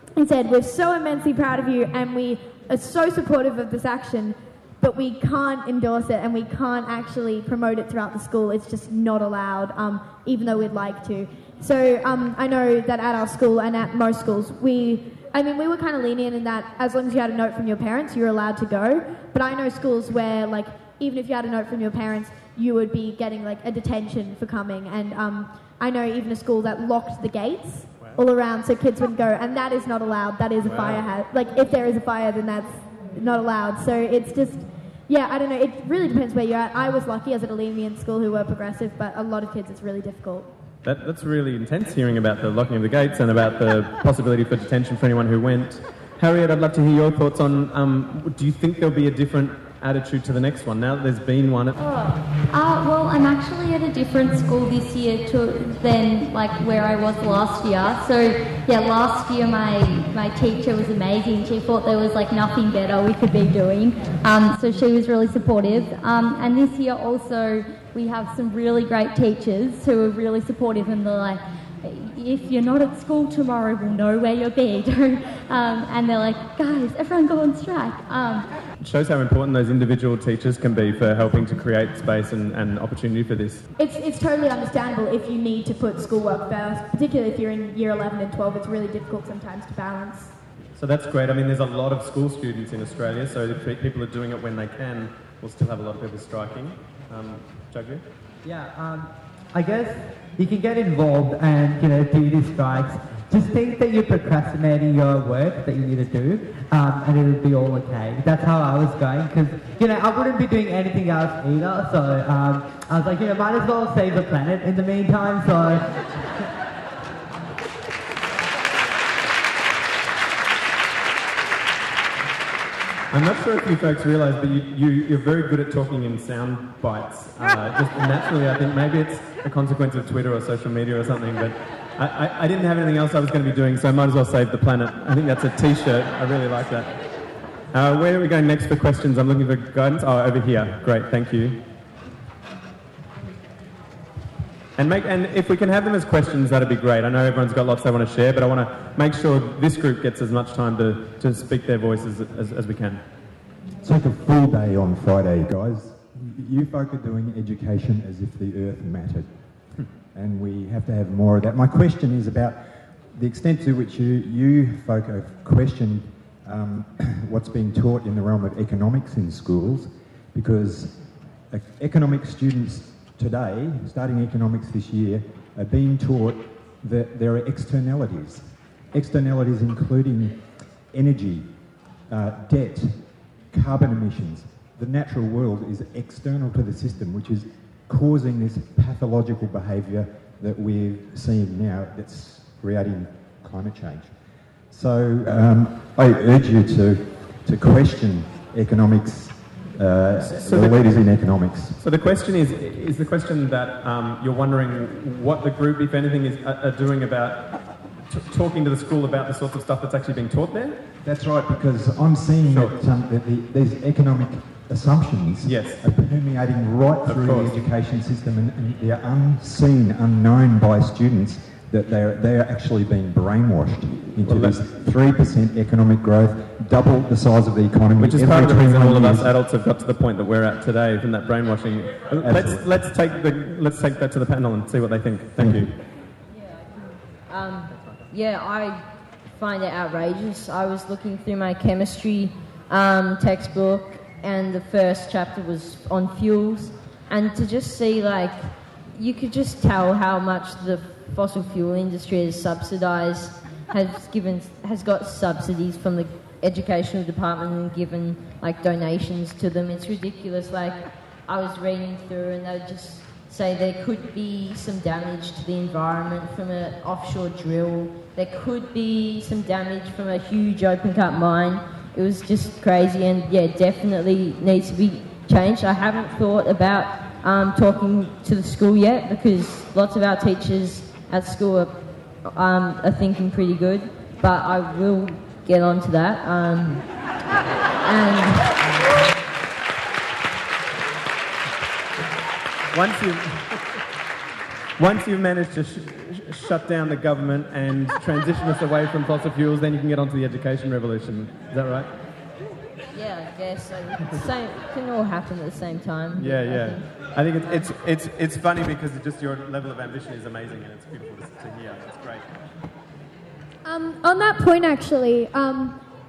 he said, "We're so immensely proud of you, and we are so supportive of this action." But we can't endorse it and we can't actually promote it throughout the school. It's just not allowed, um, even though we'd like to. So um, I know that at our school and at most schools, we, I mean, we were kind of lenient in that as long as you had a note from your parents, you were allowed to go. But I know schools where, like, even if you had a note from your parents, you would be getting like a detention for coming. And um, I know even a school that locked the gates all around so kids wouldn't go, and that is not allowed. That is a Wow. fire hazard. Like, if there is a fire, then that's not allowed. So it's just. Yeah, I don't know. It really depends where you're at. I was lucky as at a lenient school who were progressive, but a lot of kids it's really difficult. That, that's really intense hearing about the locking of the gates and about the possibility for detention for anyone who went. Harriet, I'd love to hear your thoughts on um, do you think there'll be a different attitude to the next one now that there's been one? Uh, well, I'm actually at a different school this year to than like where I was last year. So yeah, last year my my teacher was amazing. She thought there was like nothing better we could be doing. Um, so she was really supportive. Um, and this year also we have some really great teachers who are really supportive and they're like. If you're not at school tomorrow, we'll know where you'll be. um, and they're like, guys, everyone go on strike. Um, It shows how important those individual teachers can be for helping to create space and, and opportunity for this. It's, it's totally understandable if you need to put schoolwork first, particularly if you're in year 11 and 12. It's really difficult sometimes to balance. So that's great. I mean, there's a lot of school students in Australia, so if people are doing it when they can, we'll still have a lot of people striking. Um? Yeah, um, I guess you can get involved and you know do these strikes. Just think that you're procrastinating your work that you need to do, um, and it'll be all okay. That's how I was going because you know I wouldn't be doing anything else either. So um, I was like, you know, might as well save the planet in the meantime. So I'm not sure if you folks realise, but you, you, you're very good at talking in sound bites. Uh, just naturally, I think maybe it's a consequence of Twitter or social media or something, but I, I, I didn't have anything else I was going to be doing, so I might as well save the planet. I think that's a t-shirt. I really like that. Uh, where are we going next for questions? I'm looking for guidance. Oh, over here. Great, thank you. And, make, and if we can have them as questions, that'd be great. I know everyone's got lots they want to share, but I want to make sure this group gets as much time to, to speak their voices as, as we can. It's like a full day on Friday, guys. You folk are doing education as if the earth mattered. and we have to have more of that. My question is about the extent to which you, you folk have questioned um, what's being taught in the realm of economics in schools, because economic students today, starting economics this year, are being taught that there are externalities. Externalities including energy, uh, debt, carbon emissions. The natural world is external to the system, which is causing this pathological behaviour that we're seeing now that's creating climate change. So um, I urge you to, to question economics, uh, So the leaders in economics. So the question is, is the question that um, you're wondering what the group, if anything, is are, are doing about t- talking to the school about the sorts of stuff that's actually being taught there? That's right, because I'm seeing that, um, that the, these economic assumptions are permeating right through the education system and, and they're unseen, unknown by students that they're, they're actually being brainwashed into Well, this 3% economic growth, double the size of the economy. Which is every part of the reason all of us adults have got to the point that we're at today from that brainwashing. Let's let's take the let's take that to the panel and see what they think. Thank you. Um, yeah, I find it outrageous. I was looking through my chemistry um, textbook, and the first chapter was on fuels, and to just see like you could just tell how much the fossil fuel industry is subsidised, has given has got subsidies from the educational department and given like donations to them. It's ridiculous. Like I was reading through, and they just say there could be some damage to the environment from an offshore drill. There could be some damage from a huge open cut mine. It was just crazy, and yeah, definitely needs to be changed. I haven't thought about um, talking to the school yet because lots of our teachers at school are um, are thinking pretty good, but I will get on to that. Um, and Once you once you've managed to sh- sh- shut down the government and transition us away from fossil fuels, then you can get on to the education revolution. Is that right? yeah, I guess so. Same, it can all happen at the same time. Yeah, I yeah. think. I think it's it's it's, it's funny because just your level of ambition is amazing and it's beautiful to, to hear. It's great. Um, on that point, actually, um,